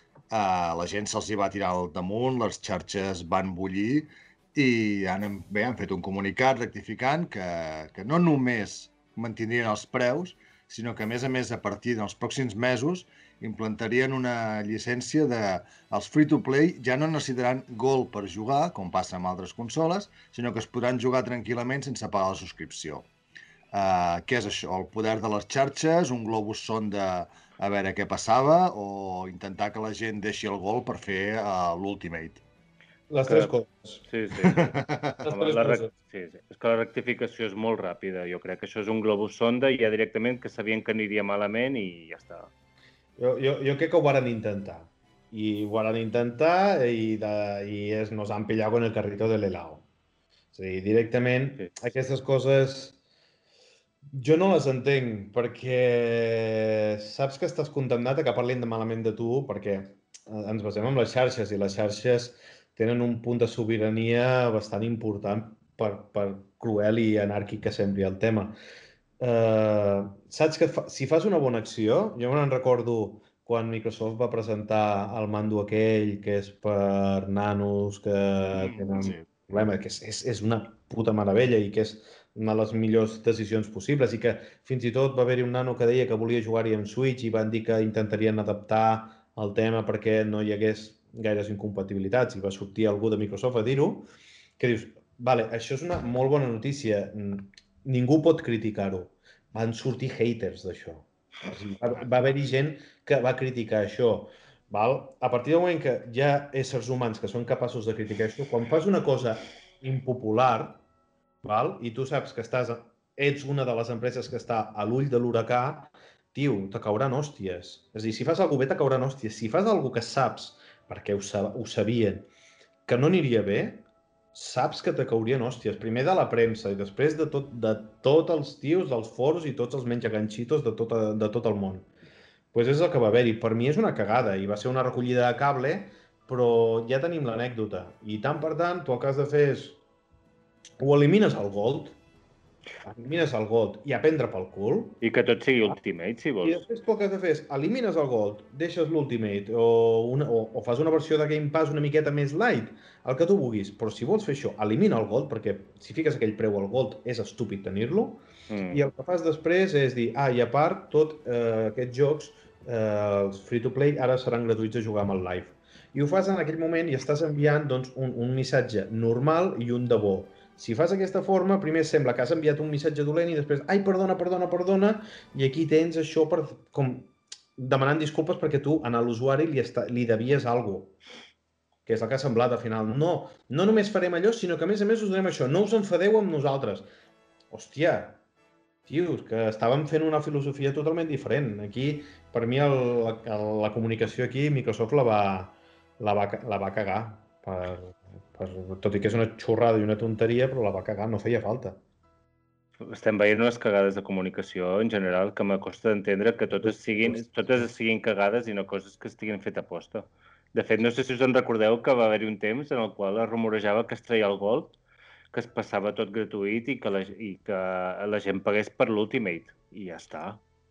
Uh, la gent se'ls va tirar al damunt, les xarxes van bullir i han, bé, han fet un comunicat rectificant que, que no només mantindrien els preus, sinó que, a més a més, a partir dels pròxims mesos implantarien una llicència de... Els free-to-play ja no necessitaran Gold per jugar, com passa amb altres consoles, sinó que es podran jugar tranquil·lament sense pagar la subscripció. Uh, què és això? El poder de les xarxes, un globus sonda a veure què passava o intentar que la gent deixi el gol per fer uh, l'Ultimate. Les Que- tres coses. Sí, sí. sí. Les Home, tres la rec... sí, sí. És que la rectificació és molt ràpida. Jo crec que això és un globus sonda i ja directament que sabien que aniria malament i ja està. Jo, jo, jo crec que ho varen intentar. I ho varen intentar i, de, i es, nos han pillado con el carrito de l'helado. És a dir, directament, Sí. aquestes coses jo no les entenc perquè saps que estàs condemnat a que parlin de malament de tu perquè ens basem en les xarxes i les xarxes tenen un punt de sobirania bastant important per, per cruel i anàrquic que sembli el tema. Uh, saps que fa, si fas una bona acció, jo me'n recordo quan Microsoft va presentar el mando aquell que és per nanos que mm, tenen sí. problema, que és, és, és una puta meravella i que és una de les millors decisions possibles i que fins i tot va haver-hi un nano que deia que volia jugar-hi amb Switch i van dir que intentarien adaptar el tema perquè no hi hagués gaires incompatibilitats i va sortir algú de Microsoft a dir-ho, que dius, vale, això és una molt bona notícia, ningú pot criticar-ho. Van sortir haters d'això. Va, haver-hi gent que va criticar això. Val? A partir del moment que hi ha éssers humans que són capaços de criticar això, quan fas una cosa impopular, val? i tu saps que estàs, ets una de les empreses que està a l'ull de l'huracà, tio, te cauran hòsties. És a dir, si fas alguna bé, te cauran hòsties. Si fas alguna que saps, perquè ho, ho sabien, que no aniria bé, saps que te caurien hòsties. Primer de la premsa i després de tot, de tots els tios dels foros i tots els menjaganxitos de tot, de tot el món. pues és el que va haver-hi. Per mi és una cagada i va ser una recollida de cable, però ja tenim l'anècdota. I tant per tant, tu el que has de fer és o elimines el Gold, elimines el Gold i a prendre pel cul. I que tot sigui Ultimate, si vols. I després el que has de fer és elimines el Gold, deixes l'Ultimate o, una, o, o fas una versió de Game Pass una miqueta més light, el que tu vulguis. Però si vols fer això, elimina el Gold, perquè si fiques aquell preu al Gold és estúpid tenir-lo. Mm. I el que fas després és dir, ah, i a part, tot eh, aquests jocs, eh, els free-to-play, ara seran gratuïts de jugar amb el live. I ho fas en aquell moment i estàs enviant doncs, un, un missatge normal i un de bo si fas aquesta forma, primer sembla que has enviat un missatge dolent i després, ai, perdona, perdona, perdona, i aquí tens això per, com demanant disculpes perquè tu a l'usuari li, està, li devies alguna cosa, que és el que ha semblat al final. No, no només farem allò, sinó que a més a més us donem això. No us enfadeu amb nosaltres. Hòstia, tios, que estàvem fent una filosofia totalment diferent. Aquí, per mi, el, la, la comunicació aquí, Microsoft la va, la va, la va cagar per, tot i que és una xorrada i una tonteria, però la va cagar, no feia falta. Estem veient unes cagades de comunicació en general que m'acosta d'entendre que totes siguin, totes siguin cagades i no coses que estiguin fet a posta. De fet, no sé si us en recordeu que va haver-hi un temps en el qual es rumorejava que es treia el Gold, que es passava tot gratuït i que la, i que la gent pagués per l'Ultimate. I ja està.